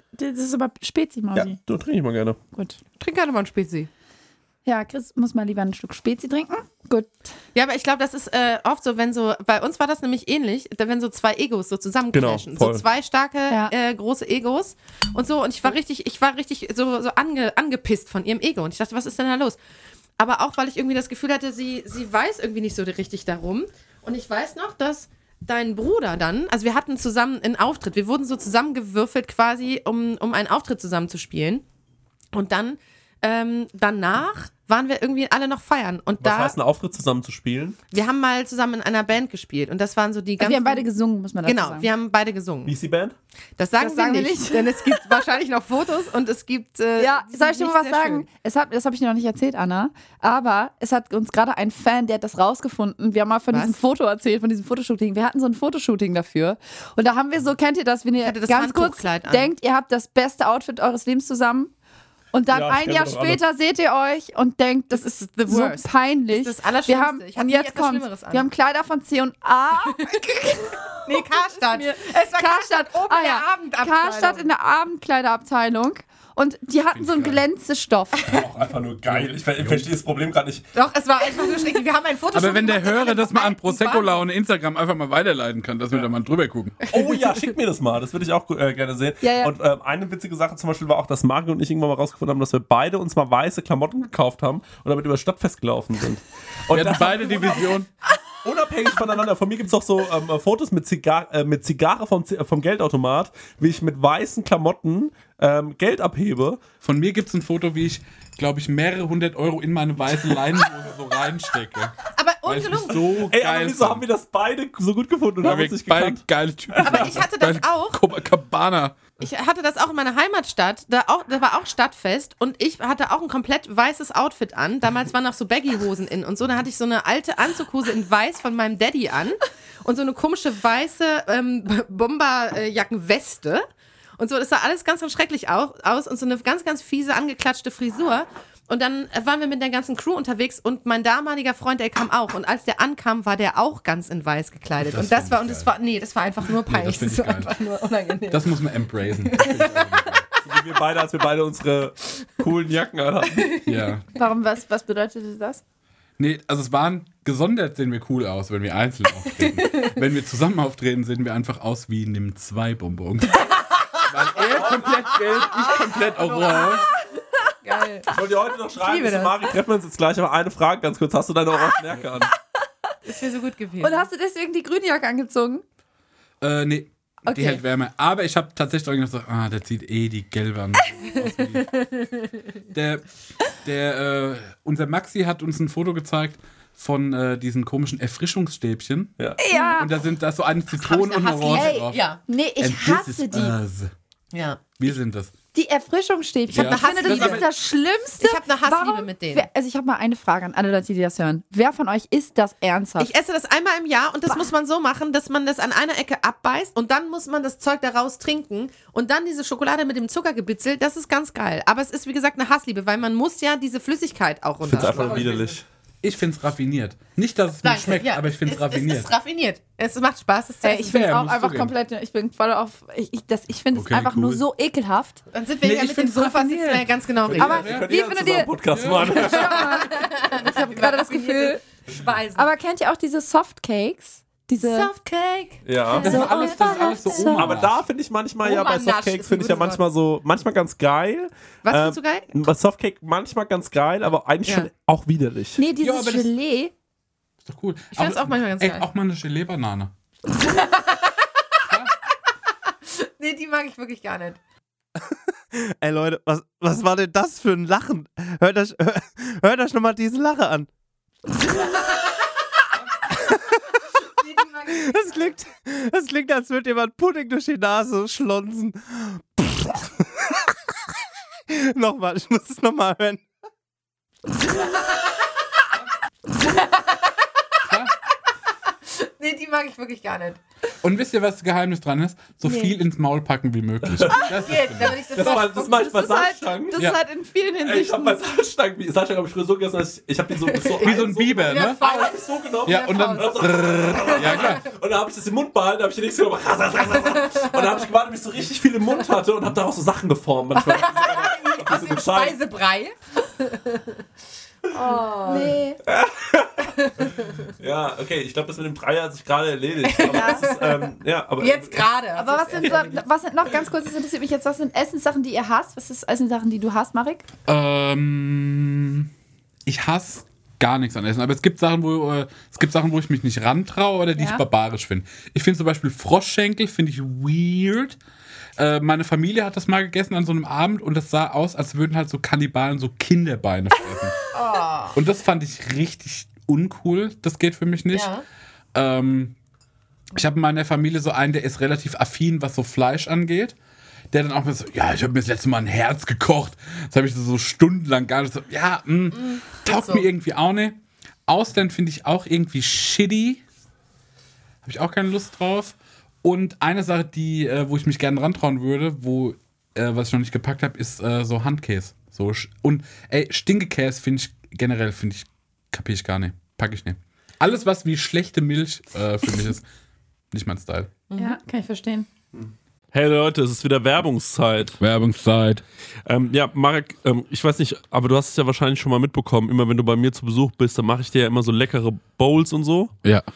Das ist aber Spezi, Ja, Mausi. du trinke ich mal gerne. Gut. Trink gerne mal ein Spezi. Ja, Chris muss mal lieber ein Stück Spezi trinken. Gut. Ja, aber ich glaube, das ist äh, oft so, wenn so, bei uns war das nämlich ähnlich, da- wenn so zwei Egos so zusammenclashen. Genau, voll. so zwei starke, Ja. äh, große Egos und so. Und ich war richtig, ich war richtig so, so ange, angepisst von ihrem Ego. Und ich dachte, was ist denn da los? Aber auch, weil ich irgendwie das Gefühl hatte, sie, sie weiß irgendwie nicht so richtig darum. Und ich weiß noch, dass dein Bruder dann, also wir hatten zusammen einen Auftritt, wir wurden so zusammengewürfelt quasi, um, um einen Auftritt zusammen zu spielen. Und dann, ähm, danach waren wir irgendwie alle noch feiern. Und Was da heißt ein Auftritt zusammen zu spielen? wir haben mal zusammen in einer Band gespielt und das waren so die ganzen. Also wir haben beide gesungen, muss man dazu Genau, sagen. wir haben beide Wie gesungen. ist die Band? Das sagen, Das sagen wir wir nicht, nicht. denn es gibt wahrscheinlich noch Fotos und es gibt. Äh, Ja, die soll ich sind dir mal nicht was sehr sagen? schön. Es hat, das habe ich dir noch nicht erzählt, Anna. Aber es hat uns gerade ein Fan, der hat das rausgefunden. Wir haben mal von Was? diesem Foto erzählt, von diesem Fotoshooting. Wir hatten so ein Fotoshooting dafür. Und da haben wir so, kennt ihr das, wenn ihr hatte das ganz kurz Handtuchkleid an. denkt, ihr habt das beste Outfit eures Lebens zusammen. Und dann Ja, ich ein kenn Jahr das alle. später seht ihr euch und denkt, das, Das ist ist the so worst. peinlich. Das ist das Allerschlimmste. wir haben, Ich hab und nie jetzt etwas kommt, Schlimmeres an. wir haben Kleider von C&A. Nee, Karstadt. es war Karstadt, halt oben ah, in der ja. Abendabteilung. Karstadt in der Abendkleiderabteilung. Und die hatten so einen Find ich geil. Glänzestoff. Auch einfach nur geil. Ich ver- ich verstehe das Problem gerade nicht. Doch, es war einfach nur schrecklich. Wir haben ein Foto. Aber wenn der Hörer das mal an Prosecco laufen. Laune Instagram einfach mal weiterleiten kann, dass wir da mal drüber gucken. Oh ja, schick mir das mal. Das würde ich auch äh, gerne sehen. Ja, ja. Und ähm, eine witzige Sache zum Beispiel war auch, dass Mario und ich irgendwann mal rausgefunden haben, dass wir beide uns mal weiße Klamotten gekauft haben und damit über das Stadtfest gelaufen sind. Und Wir hatten das- beide die Vision, unabhängig voneinander. Von mir gibt es auch so ähm, äh, Fotos mit, Zigar äh, mit Zigarre vom, Z- äh, vom Geldautomat, wie ich mit weißen Klamotten ähm, Geld abhebe. Von mir gibt es ein Foto, wie ich, glaube ich, mehrere hundert Euro in meine weiße Leinenhose so reinstecke. Aber Weil ich mich ungelungen. so Ey, aber geil wieso fand. haben wir das beide so gut gefunden und Weil haben wir uns nicht beide gekannt? geile Typen. Aber ich hatte das Beide auch. Copacabana. Ich hatte das auch in meiner Heimatstadt. Da, auch, da war auch Stadtfest und ich hatte auch ein komplett weißes Outfit an. Damals waren noch so Baggy-Hosen in und so. Da hatte ich so eine alte Anzughose in weiß von meinem Daddy an und so eine komische weiße ähm, Bomberjackenweste. Und so, das sah alles ganz, ganz schrecklich au- aus und so eine ganz, ganz fiese, angeklatschte Frisur. Und dann waren wir mit der ganzen Crew unterwegs und mein damaliger Freund, der kam auch. Und als der ankam, war der auch ganz in weiß gekleidet. und das find war, ich und das geil. war, nee, das war einfach nur das peinlich. find das ich war geil. einfach nur unangenehm. Das muss man embracen. So wie wir beide, als wir beide unsere coolen Jacken anhatten. ja. Warum, was, was bedeutete das? Nee, also es waren gesondert sehen wir cool aus, wenn wir einzeln auftreten. wenn wir zusammen auftreten, sehen wir einfach aus wie nimm zwei Bonbons. Weil er komplett gelb, ich komplett orange. Geil. Wollt ihr heute noch schreiben? liebe Ich das. Mari, treffen wir uns jetzt gleich. Aber eine Frage ganz kurz. Hast du deine orangen Jacke an? Das wäre so gut gewesen. Und hast du deswegen die grüne Jacke angezogen? Äh, nee. Okay. Die hält Wärme. Aber ich habe tatsächlich auch gedacht, so, ah, der zieht eh die gelbe an. Aus wie- der, der, äh, unser Maxi hat uns ein Foto gezeigt von äh, diesen komischen Erfrischungsstäbchen. Ja. Ah. Ja. Und da sind da so eine Zitrone und eine Orange Ey, drauf. Ja, Nee, ich And this hasse is die. us. ja. Wir sind das. Die Erfrischungsstäbchen. ah. Ich hab eine ich finde, das Hassliebe. ist das Schlimmste. Ich hab eine Hassliebe Warum- mit denen. Wer, also ich habe mal eine Frage an alle Leute, die das hören. Wer von euch ist das ernsthaft? Ich esse das einmal im Jahr und das muss man so machen, dass man das an einer Ecke abbeißt und dann muss man das Zeug daraus trinken und dann diese Schokolade mit dem Zuckergebitzel, das ist ganz geil. Aber es ist wie gesagt eine Hassliebe, weil man muss ja diese Flüssigkeit auch Ich find's runter. einfach widerlich. Ich find's raffiniert. Nicht, dass es mir schmeckt, aber ich find's es, raffiniert. Es ist raffiniert. Es macht Spaß, es zu Ey, essen. ich bin fair, auch musst du einfach gehen. komplett, ich bin voll auf, ich, ich, das- ich finde es Okay, einfach cool. nur so ekelhaft. Dann sind wir Nee, ja ich mit dem find's Sofa sitzen raffiniert. wir ja ganz genau richtig. Aber Wir können wie ja findet zusammen ihr, Podcast machen. ich habe gerade das Gefühl, Speisen. aber kennt ihr auch diese Softcakes? Diese, Softcake. Ja. Das So ist alles, das ist alles so Oma. Oma. Aber da finde ich manchmal ja bei Oma-Nasch ist Softcakes ein finde ich ja gutes Wort. manchmal so, manchmal ganz geil. Was Äh, Ähm, findest du geil? Bei Softcake manchmal ganz geil, aber eigentlich Ja. schon auch widerlich. nee, Ja, dieses aber das- Gelee. Ist doch cool. Ich find's auch manchmal ganz ey, geil. auch mal eine Gelee-Banane. Nee, die mag ich wirklich gar nicht. Ey Leute, was, was war denn das für ein Lachen? Hört euch, hör, hört euch nochmal diese Lache an. Nee, die mag ich Das klingt, das klingt, als würde jemand Pudding durch die Nase schlonzen. Pff. nochmal, ich muss es nochmal hören. Nee, die mag ich wirklich gar nicht. Und wisst ihr, was das Geheimnis dran ist? So viel ins Maul packen wie möglich. Das ist Geht, da bin ich Das, sofort. war, das mache ich bei Das ist halt, Salzstangen. das Ja. ist halt in vielen Ey, ich Hinsichten. habe bei Salzstangen, wie- Salzstangen habe ich früher so gegessen, dass ich, ich habe die so, so wie so ein Ja, Biber, ne? faul. hab ich so genommen. Ja, und dann. Ja, klar. Und dann habe ich das im Mund behalten, habe ich die nächste genommen. Und dann habe ich gewartet, bis ich so richtig viel im Mund hatte und habe daraus so Sachen geformt. Manchmal. Aus dem gezeigt. Speisebrei. Nee. Ja, okay, ich glaube, das mit dem Dreier hat sich gerade erledigt. Aber das ist, ähm, ja, aber Jetzt gerade. Aber was sind, so, was sind noch ganz kurz, das interessiert mich jetzt, was sind Essenssachen, die ihr hasst? Was ist Essenssachen, die du hasst, Marek? Ähm, ich hasse gar nichts an Essen, aber es gibt Sachen, wo äh, es gibt Sachen, wo ich mich nicht rantraue oder die Ja. ich barbarisch finde. Ich finde zum Beispiel Froschschenkel finde ich weird. Äh, meine Familie hat das mal gegessen an so einem Abend und das sah aus, als würden halt so Kannibalen so Kinderbeine fressen. Und das fand ich richtig uncool. Das geht für mich nicht. Ja. Ähm, ich habe in meiner Familie so einen, der ist relativ affin, was so Fleisch angeht. Der dann auch mal so, ja, ich habe mir das letzte Mal ein Herz gekocht. Das habe ich so stundenlang gar nicht so, ja, mh, taugt so. mir irgendwie auch nicht. Ausland finde ich auch irgendwie shitty. Habe ich auch keine Lust drauf. Und eine Sache, die, äh, wo ich mich gerne rantrauen würde, wo, äh, was ich noch nicht gepackt habe, ist äh, so Handkäse. So, sch- und ey, Stinkekäse finde ich generell, finde ich, kapiere ich gar nicht. Packe ich nicht. Alles, was wie schlechte Milch äh, für mich ist, nicht mein Style. Ja, kann ich verstehen. Hey Leute, es ist wieder Werbungszeit. Werbungszeit. Ähm, ja, Marek, ähm, ich weiß nicht, aber du hast es ja wahrscheinlich schon mal mitbekommen. Immer wenn du bei mir zu Besuch bist, dann mache ich dir ja immer so leckere Bowls und so. Ja.